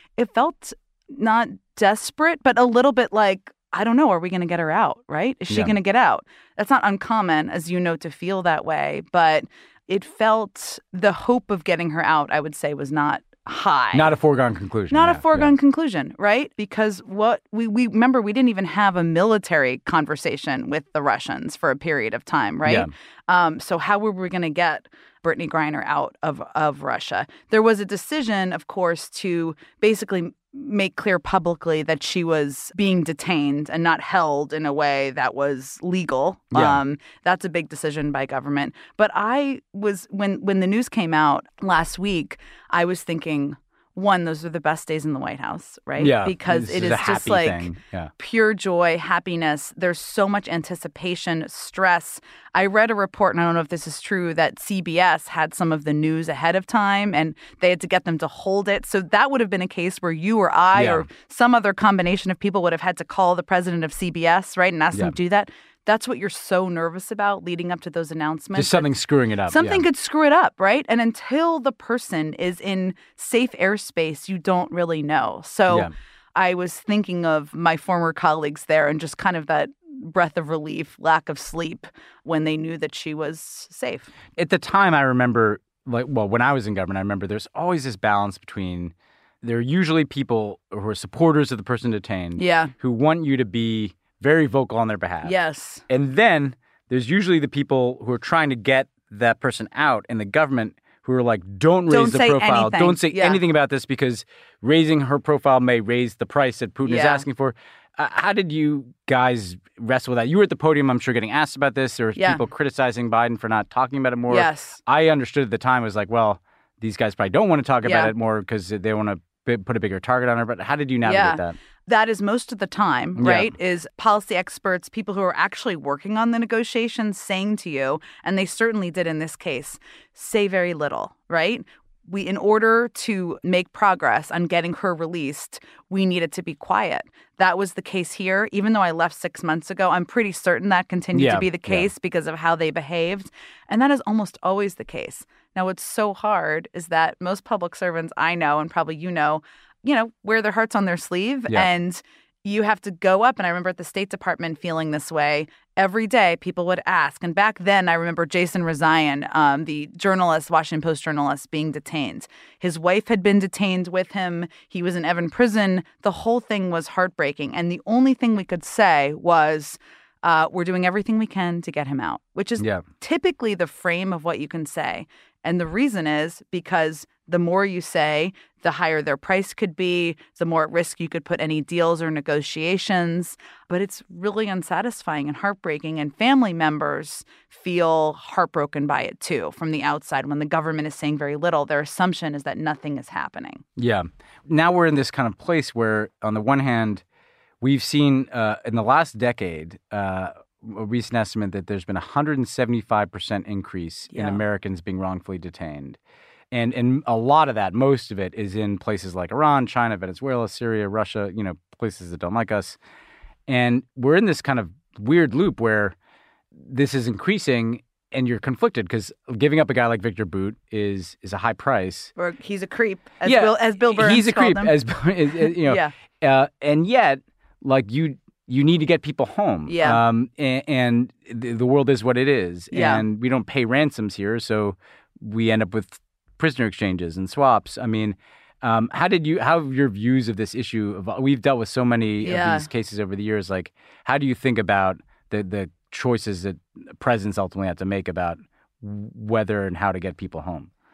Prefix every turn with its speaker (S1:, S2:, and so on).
S1: it felt not desperate, but a little bit like, I don't know, are we going to get her out, right? Is she
S2: Yeah.
S1: going to get out? That's not uncommon, as you know, to feel that way, but it felt the hope of getting her out, I would say, was not high.
S2: Not a foregone conclusion.
S1: Not
S2: yeah,
S1: a foregone conclusion, right? Because what we, we remember, we didn't even have a military conversation with the Russians for a period of time, right?
S2: Yeah.
S1: Um, so how were we going to get Brittney Griner out of of Russia? There was a decision, of course, to basically make clear publicly that she was being detained and not held in a way that was legal.
S2: Yeah.
S1: Um, that's a big decision by government. But I was when when the news came out last week, I was thinking, one, those are the best days in the White House, right?
S2: Yeah.
S1: because
S2: this
S1: it
S2: is
S1: is just like.
S2: Yeah.
S1: pure joy, happiness. There's so much anticipation, stress. I read a report, and I don't know if this is true, that CBS had some of the news ahead of time and they had to get them to hold it. So that would have been a case where you or I
S2: Yeah.
S1: or some other combination of people would have had to call the president of CBS, right, and ask
S2: Yeah.
S1: them to do that. That's what you're so nervous about leading up to those announcements.
S2: Just something screwing it up.
S1: Something
S2: yeah.
S1: could screw it up, right? And until the person is in safe airspace, you don't really know. So
S2: Yeah.
S1: I was thinking of my former colleagues there and just kind of that breath of relief, lack of sleep when they knew that she was safe.
S2: at the time I remember like well when I was in government I remember there's always this balance between there are usually people who are supporters of the person detained
S1: Yeah.
S2: who want you to be very vocal on their behalf.
S1: Yes.
S2: And then there's usually the people who are trying to get that person out and the government who are like don't raise
S1: Don't
S2: the profile.
S1: anything.
S2: Don't say
S1: Yeah.
S2: anything about this because raising her profile may raise the price that Putin is asking for. Uh, how did you guys wrestle with that? You were at the podium, I'm sure, getting asked about this. There were
S1: Yeah.
S2: people criticizing Biden for not talking about it more.
S1: Yes.
S2: I understood at the time was like, well, these guys probably don't want to talk about it more because they want to b- put a bigger target on her. But how did you navigate
S1: Yeah.
S2: that?
S1: That is most of the time,
S2: Yeah.
S1: right? Is policy experts, people who are actually working on the negotiations saying to you, and they certainly did in this case, say very little, right? we in order to make progress on getting her released, we needed to be quiet. That was the case here. Even though I left six months ago, I'm pretty certain that continued
S2: Yeah,
S1: to be the
S2: yeah.
S1: case because of how they behaved. And that is almost always the case. Now, what's so hard is that most public servants I know, and probably you know, you know, wear their hearts on their sleeve
S2: Yeah.
S1: and you have to go up. And I remember at the State Department feeling this way every day. People would ask. And back then, I remember Jason Rezaian, um, the journalist, Washington Post journalist, being detained. His wife had been detained with him. He was in Evin prison. The whole thing was heartbreaking. And the only thing we could say was, uh, we're doing everything we can to get him out, which is
S2: Yeah.
S1: typically the frame of what you can say. And the reason is because the more you say, the higher their price could be, the more at risk you could put any deals or negotiations. But it's really unsatisfying and heartbreaking. And family members feel heartbroken by it too from the outside. When the government is saying very little, their assumption is that nothing is happening.
S2: Yeah. Now we're in this kind of place where, on the one hand, we've seen uh, in the last decade uh, a recent estimate that there's been a 175% increase in Americans being wrongfully detained. And, and a lot of that, most of it, is in places like Iran, China, Venezuela, Syria, Russia, you know, places that don't like us. And we're in this kind of weird loop where this is increasing and you're conflicted because giving up a guy like Viktor Bout is is a high price.
S1: Or he's a creep, as
S2: Yeah,
S1: Bill as Bill Burns
S2: He's a creep,
S1: him.
S2: as- you know.
S1: yeah,
S2: Uh, and yet, like you, you need to get people home.
S1: Yeah.
S2: Um, and, and the, the world is what it is,
S1: Yeah.
S2: and we don't pay ransoms here, so we end up with prisoner exchanges and swaps. I mean. Um, how did you? How have your views of this issue? Of, we've dealt with so many
S1: Yeah.
S2: of these cases over the years. Like, how do you think about the the choices that presidents ultimately have to make about whether and how to get people home?